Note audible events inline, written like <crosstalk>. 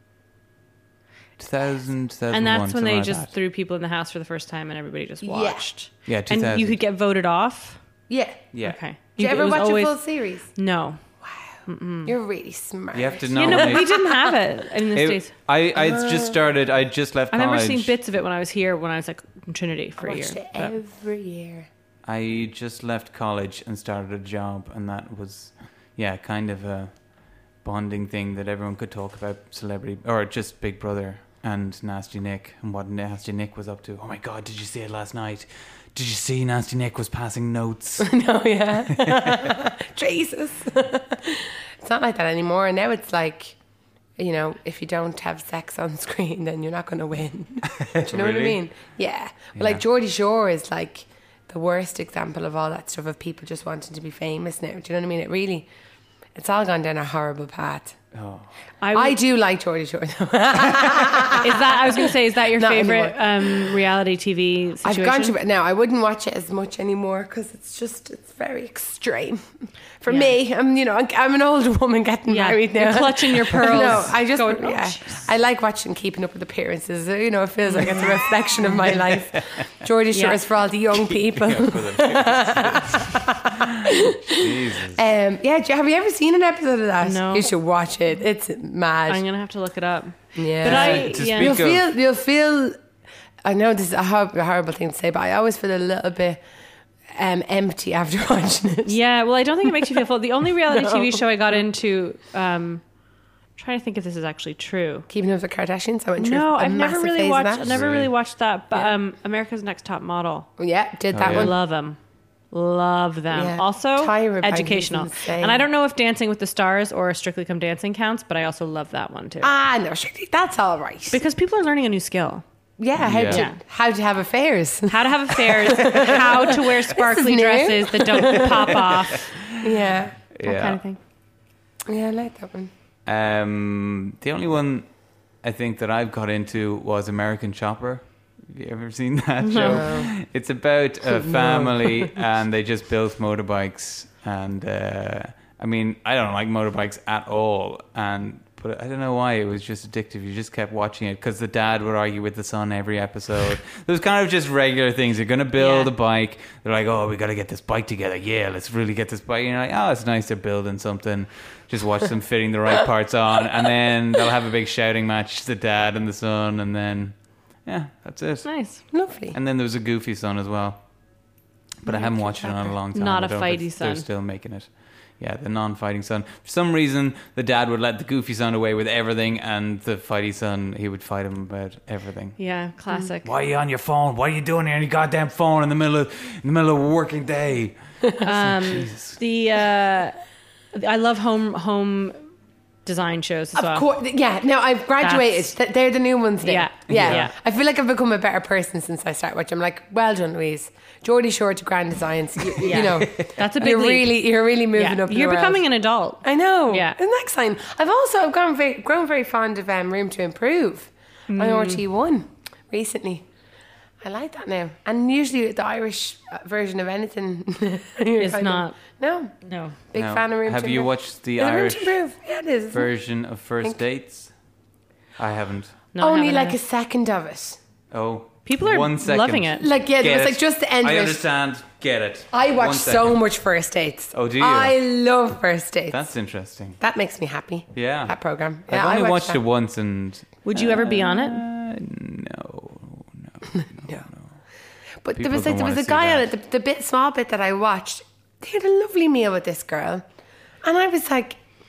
2000, 2001, and that's when something they like just that. threw people in the house for the first time and everybody just Yeah. watched. Yeah, and 2000. you could get voted off. Yeah. Yeah. Okay. Do you it ever was watch always- a full series? No. You're really smart. You have to No, know. yeah, no, when but they- we didn't have it in the <laughs> It- states. Uh, I I just started. I just left I remember college. seeing bits of it when I was here when I was like in Trinity for a year. Watched it every year. I just left college and started a job, and that was, yeah, kind of a bonding thing that everyone could talk about celebrity or just Big Brother and Nasty Nick and what Nasty Nick was up to. Oh my God, did you see it last night? Did you see Nasty Nick was passing <laughs> notes? no, Oh, yeah. <laughs> Jesus. it's not like that anymore. Now it's like, you know, if you don't have sex on <laughs> screen, then you're not going to win. <laughs> Do you know what I Really? mean? Yeah. But like Yeah. Geordie Shore is like the worst example of all that stuff of people just wanting to be famous now. Do you know what I mean? It really, it's all gone down a horrible path. oh. I, I, w- do like Geordie Shore. is that I was going to say is that your <laughs> Not favorite um, reality TV situation? I've gone to it now. I wouldn't watch it as much anymore because it's just it's very extreme for me. I'm you know I'm- I'm an old woman getting Yeah, married now. you're clutching your pearls. <laughs> no, I just going, "Oh, yeah. jeez." I like watching Keeping Up with Appearances. You know, it feels like it's a reflection of <laughs> my life. Geordie Shore Yeah. is for all the <laughs> young people. Jesus. Um, yeah, do you- have you ever seen an episode of that? No. you should watch it. It's mad. I'm going to have to look it up. yeah, But I To yeah. speak You'll of- feel. You'll feel. I know this is a hor- a horrible thing to say, but I always feel a little bit um, empty after <laughs> watching it. Yeah, well, I don't think it makes you feel full. The only <laughs> reality TV show I got into, um, trying to think if this is actually true. Keeping Up with the Kardashians. I went through. No, a I've never massive really phase of watched. that. Never Really? really watched that. But Yeah. um, America's Next Top Model, Yeah, did that Oh, yeah. one. love them, love them. Yeah. Also Tyra Banks is educational. insane. And I don't know if Dancing with the Stars or Strictly Come Dancing counts, but I also love that one too Ah, no, Strictly- that's all right. because people are learning a new skill: yeah, how Yeah. to Yeah. how to have <laughs> affairs. how to have <laughs> affairs, how to wear sparkly new. dresses that <laughs> don't pop off, yeah, that kind of thing. yeah, I like that one. Um, the only one I think that I've got into was American Chopper. Have you ever seen <laughs> that show? It's about a family and they just built motorbikes. And uh, I mean, I don't like motorbikes at all. And but I don't know why it was just addictive. You just kept watching it because the dad would argue with the son every episode. There was kind of just regular things. You're going to build Yeah. a bike. They're like, oh, we got to get this bike together. Yeah, let's really get this bike. And you're like, oh, it's nice they're building something. Just watch <laughs> them fitting the right parts on. And then they'll have a big shouting match, the dad and the son. And then, yeah, that's it. Nice, Lovely. And then there was a goofy son as well. But I haven't watched it in a long time. Not I a don't know if fighty it's- They're son. still making it. Yeah, the non-fighting son. For some reason, the dad would let the goofy son away with everything, and the fighty son, he would fight him about everything. yeah, classic. Why are you on your phone? What are you doing here on your goddamn phone in the middle of in the middle of a working day? Mm. The uh, I love home home design shows as well. Of course, yeah. No, I've graduated. That's- Th- They're the new ones now. Yeah. yeah, Yeah. I feel like I've become a better person since I started watching. I'm like, well done, Louise. Geordie Shore to Grand Designs. You, you Yeah. <laughs> know, That's a big you're leap. really, you're really moving Yeah. up. in the You're world. becoming an adult. I know. Yeah. Isn't that exciting? I've also I've grown very, grown very fond of um, Room to Improve on RT1 recently. I like that now. And usually the Irish uh, version of anything <laughs> It's is not. no, No. big Now, fan of Room have to you Improve. watched the Is it Irish Room to Improve? Yeah, it is. isn't it? version of First Dates? I haven't. no I Only haven't like a either. second of it. Oh, People are one second. loving it. Like yeah, Get it was it. like just the end I of it. understand. Get it. I One watch so second. much first dates. Oh, do you? I love first dates. That's interesting. that makes me happy. Yeah. That program. I've Yeah, I only watch watched that. it once, and Would you ever be on it? Uh, no, no. But there People was don't like, there was wanna a see guy on that. it. The, the bit small bit that I watched, they had a lovely meal with this girl, and I was like,